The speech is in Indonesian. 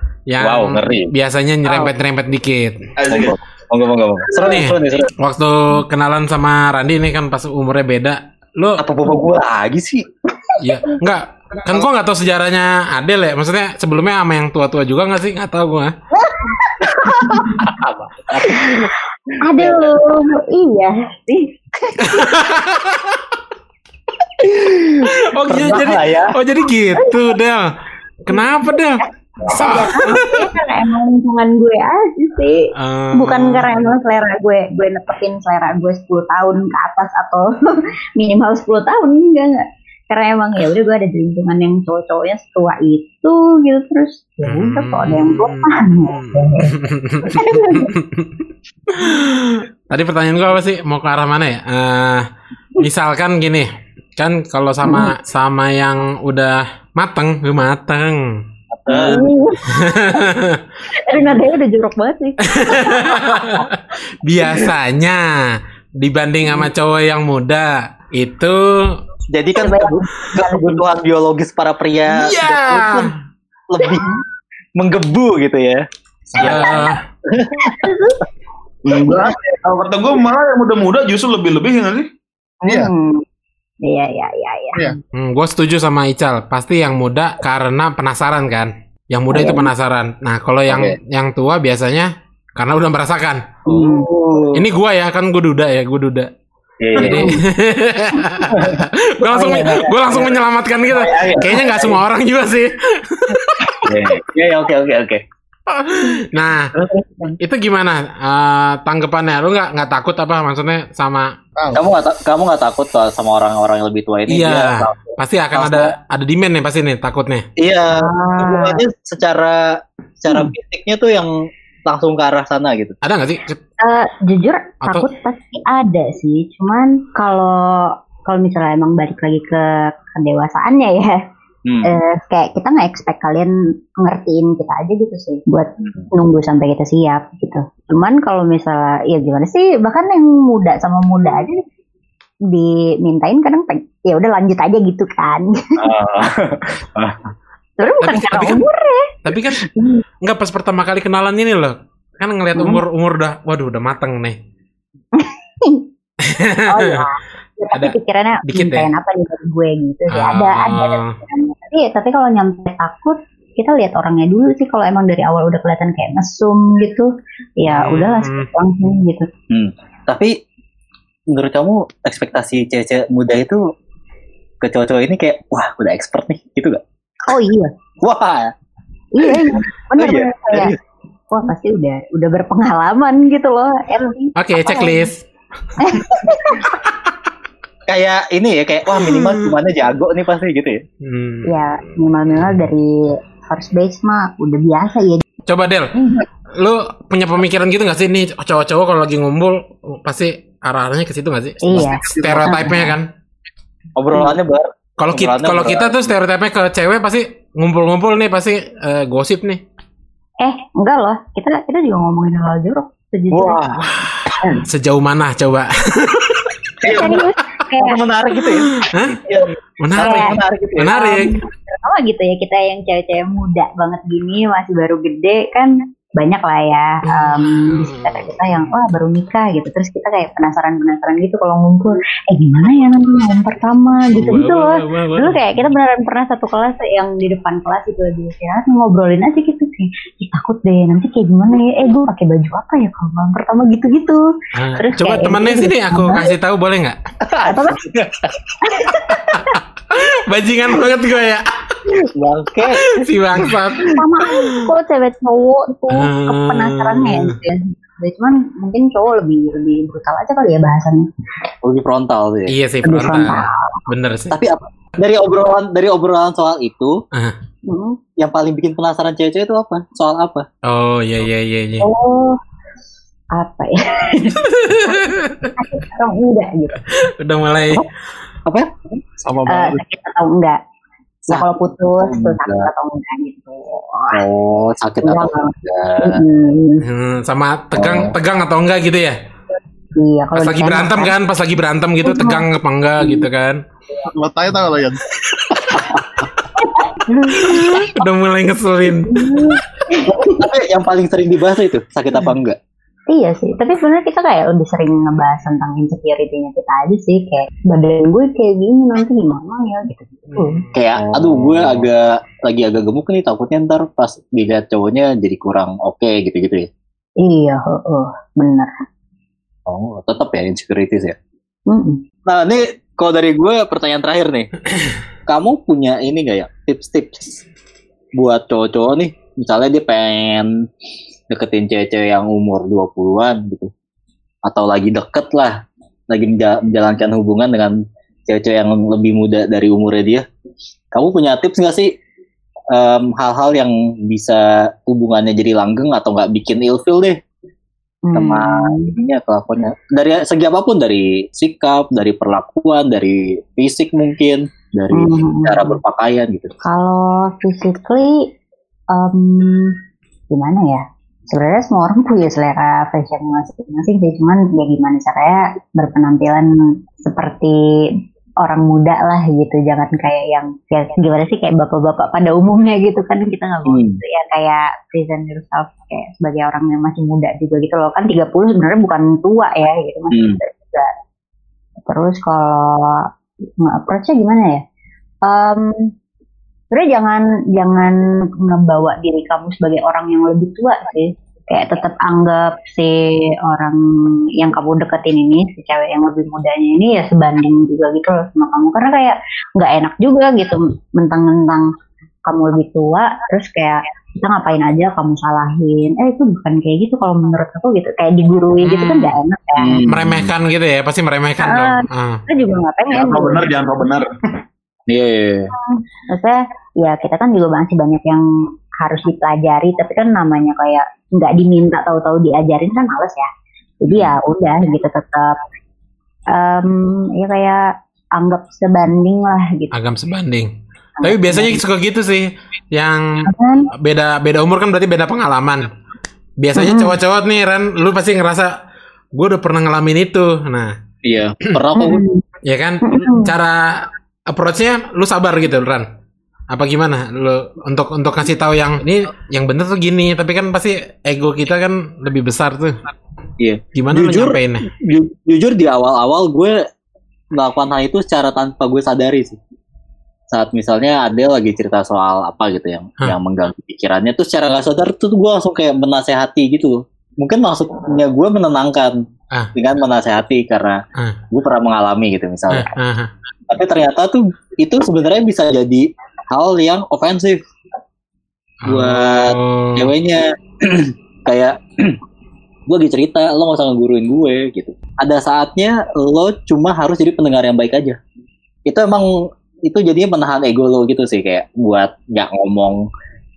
Yang Wow, ngeri. biasanya nyerempet-nyerempet dikit. Monggo, monggo. monggo. Seru nih, seru nih, seru. Waktu kenalan sama Randi ini kan pas umurnya beda. Lu Apa bapak gue lagi sih? ya enggak kan gua nggak tahu sejarahnya Adel ya. Maksudnya sebelumnya sama yang tua-tua juga nggak sih? Nggak tahu gua. aduh iya sih Oh iya jadi ya. Oh jadi gitu, Del. Kenapa, Del? Sa- ya karena emang lingkungan gue aja sih. Eh, bukan karena emang selera gue. Gue netepin selera gue 10 tahun ke atas atau minimal 10 tahun. Enggak enggak. Karena emang ya udah gue ada di lingkungan yang cowok-cowoknya setua itu gitu. Terus ya udah kok ada yang tua Tadi pertanyaan gua apa sih? Mau ke arah mana ya? Eh, misalkan gini, kan kalau sama sama yang udah mateng, gue mateng. Aduh nadanya udah jorok banget sih Biasanya dibanding sama cowok yang muda itu Jadi kan ya. kebutuhan biologis para pria Iya. 30 kan lebih menggebu gitu ya. Enggak. Kalau kata gue malah yang muda-muda justru lebih-lebih ya nggak sih? Iya. Hmm. Iya iya iya iya hmm, gue setuju sama Ical. Pasti yang muda karena penasaran kan. Yang muda itu penasaran. Nah kalau yang Oke. yang tua biasanya karena udah merasakan. Uh. Ini gua ya kan gue duda ya, gue duda. Iya, iya. Jadi gue langsung gue langsung menyelamatkan gitu. Kayaknya nggak semua orang juga sih. Iya, iya, iya, oke oke oke. Nah itu gimana eh, tanggapannya? Lu nggak nggak takut apa maksudnya sama? Kamu nggak ta- kamu nggak takut kalau sama orang-orang yang lebih tua ini? Iya, Dia- pasti akan ada ada demand nih pasti nih takutnya. Iya, Ah. hubungannya secara secara fisiknya tuh yang langsung ke arah sana gitu. Ada nggak sih? Eh, jujur Atau- takut pasti ada sih cuman kalau kalau misalnya emang balik lagi ke kedewasaannya ya Hmm. eh, kayak kita nggak expect kalian ngertiin kita aja gitu sih buat nunggu sampai kita siap gitu. Cuman kalau misalnya ya gimana sih bahkan yang muda sama muda aja dimintain kadang ya udah lanjut aja gitu kan. Sebenarnya bukan Tapi- karena tapi kan- umur Tapi kan nggak pas pertama kali kenalan ini loh. Kan ngelihat umur umur udah, waduh udah mateng nih. oh ya, ya tapi Ada pikirannya dikit ya? apa nih dari gue gitu sih ada ada ada Ah, tapi tapi kalau nyampe takut kita lihat orangnya dulu sih kalau emang dari awal udah kelihatan kayak mesum gitu ya Hmm. udahlah langsung gitu Hmm. Tapi menurut kamu ekspektasi cewek muda itu ke cowok-cowok ini kayak wah udah expert nih gitu gak? oh iya Wah, iya iya bener Oh iya? Serius? wah pasti udah udah berpengalaman gitu loh Oke, checklist. kayak ini ya kayak wah minimal gimana jago nih pasti gitu ya. Hmm. ya minimal minimal dari first base mah udah biasa ya Coba Del, lu punya pemikiran gitu gak sih nih cowok-cowok kalau lagi ngumpul pasti arah-arahnya ke situ gak sih? iya Stereotipnya kan. Obrolannya bar. Kalau kita kalau kita tuh stereotipnya ke cewek pasti ngumpul-ngumpul nih pasti eh, gosip nih. eh enggak loh kita kita juga ngomongin hal jorok sejujurnya Wah, Sejauh mana coba? serius kayak menarik gitu ya. Hah? Iya, Menarik. menarik gitu ya. Menarik. terutama gitu ya kita yang cewek-cewek muda banget gini masih baru gede kan banyak lah ya em, di sekitar kita yang wah baru nikah gitu. Terus kita kayak penasaran-penasaran gitu kalau ngumpul eh gimana ya nanti malam pertama? Gitu gitu loh. dulu kayak kita beneran pernah satu kelas yang di depan kelas itu lagi istirahat ngobrolin aja gitu kayak "Ih, takut deh nanti kayak gimana ya? Eh gue pakai baju apa ya kalau malam pertama? Gitu-gitu. Ah, terus Coba kayak temennya itu sini juga aku sama. kasih tahu boleh nggak? apa? Bajingan banget gue ya Bangke. si bangsat. sama kok cewek cowok tuh Hmm. penasarannya ya Ya, cuman mungkin cowok lebih lebih brutal aja kali ya bahasannya Lebih frontal sih. Iya sih lebih frontal. frontal Bener sih. Tapi apa? Dari obrolan dari obrolan soal itu, Ah. Hmm. yang paling bikin penasaran cewek-cewek itu apa? Soal apa? Oh iya iya iya iya. oh apa ya atau enggak gitu Udah mulai Apa? Sama Eh, banget. sakit atau enggak ya kalau putus tuh sakit Enggak. atau enggak gitu Oh, sakit Enggak, atau enggak? Mm, hmm, sama tegang tegang atau enggak gitu ya? iya kalau Pas lagi berantem kan, pas lagi berantem gitu tegang apa enggak gitu kan? Lo tanya tau lo yang Udah mulai ngeselin. Tapi yang paling sering dibahas itu sakit apa enggak? Iya sih, tapi sebenarnya kita kayak lebih sering ngebahas tentang insecurity-nya kita aja sih, kayak badan gue kayak gini nanti gimana ya gitu. Kayak Oh. aduh gue agak lagi agak gemuk nih takutnya ntar pas dilihat cowoknya jadi kurang oke gitu-gitu ya. Iya, heeh, bener. Oh, tetap ya insecurities ya. Mm-mm. Nah, ini kalau dari gue pertanyaan terakhir nih. Kamu punya ini gak ya tips-tips buat cowok-cowok nih? Misalnya dia pengen deketin cewek-cewek yang umur 20-an gitu. Atau lagi deket lah. Lagi menja- menjalankan hubungan dengan cewek-cewek yang lebih muda dari umurnya dia. Kamu punya tips gak sih? Em, hal-hal yang bisa hubungannya jadi langgeng atau nggak bikin ilfeel deh sama Hmm. ininya kelakuannya dari segi apa pun dari sikap dari perlakuan dari fisik mungkin dari Hmm. cara berpakaian gitu Kalau physically, em, gimana ya? Sebenarnya semua orang punya selera fashion masing-masing sih, cuman ya gimana caranya berpenampilan seperti orang muda lah gitu, jangan kayak yang ya gimana sih kayak bapak-bapak pada umumnya gitu kan kita nggak mau Hmm. gitu ya kayak present yourself kayak sebagai orang yang masih muda juga gitu loh kan 30 sebenarnya bukan tua ya gitu masih Hmm. muda juga. Terus kalau nge-approach-nya gimana ya? Em, sebenarnya jangan jangan ngebawa diri kamu sebagai orang yang lebih tua sih kayak tetap anggap si orang yang kamu deketin ini si cewek yang lebih mudanya ini ya sebanding juga gitu loh sama kamu karena kayak nggak enak juga gitu mentang-mentang kamu lebih tua terus kayak kita ngapain aja kamu salahin eh itu bukan kayak gitu kalau menurut aku gitu kayak digurui gitu kan Hmm. nggak enak ya Hmm. Meremehkan gitu ya, pasti meremehkan Ah. dong. Ah. kita juga nggak pengen Jangan kau gitu. benar, jangan benar. Iya, iya, iya. maksudnya ya kita kan juga masih banyak yang harus dipelajari tapi kan namanya kayak nggak diminta tahu-tahu diajarin kan males ya jadi ya udah gitu tetap em, ya kayak anggap sebanding lah gitu Agam sebanding. Tapi biasanya suka gitu sih, yang beda beda umur kan berarti beda pengalaman. Biasanya Hmm. cowok-cowok nih Ran, lu pasti ngerasa gue udah pernah ngalamin itu. Nah, iya pernah kok ya kan cara approach-nya lu sabar gitu Ran. Apa gimana lu untuk untuk kasih tahu yang ini yang bener tuh gini, tapi kan pasti ego kita kan lebih besar tuh. Iya. Gimana lu Jujur, nyampeinnya? Ju- jujur di awal-awal gue melakukan hal itu secara tanpa gue sadari sih saat misalnya ada lagi cerita soal apa gitu yang Hah. yang mengganggu pikirannya tuh secara nggak sadar tuh gue langsung kayak menasehati gitu mungkin maksudnya gue menenangkan Ah. dengan menasehati karena Ah. gue pernah mengalami gitu misalnya eh, eh. tapi ternyata tuh itu sebenarnya bisa jadi hal yang ofensif buat Oh. ceweknya kayak gue lagi cerita lo gak usah ngeguruin gue gitu ada saatnya lo cuma harus jadi pendengar yang baik aja itu emang itu jadinya menahan ego lo gitu sih kayak buat nggak ngomong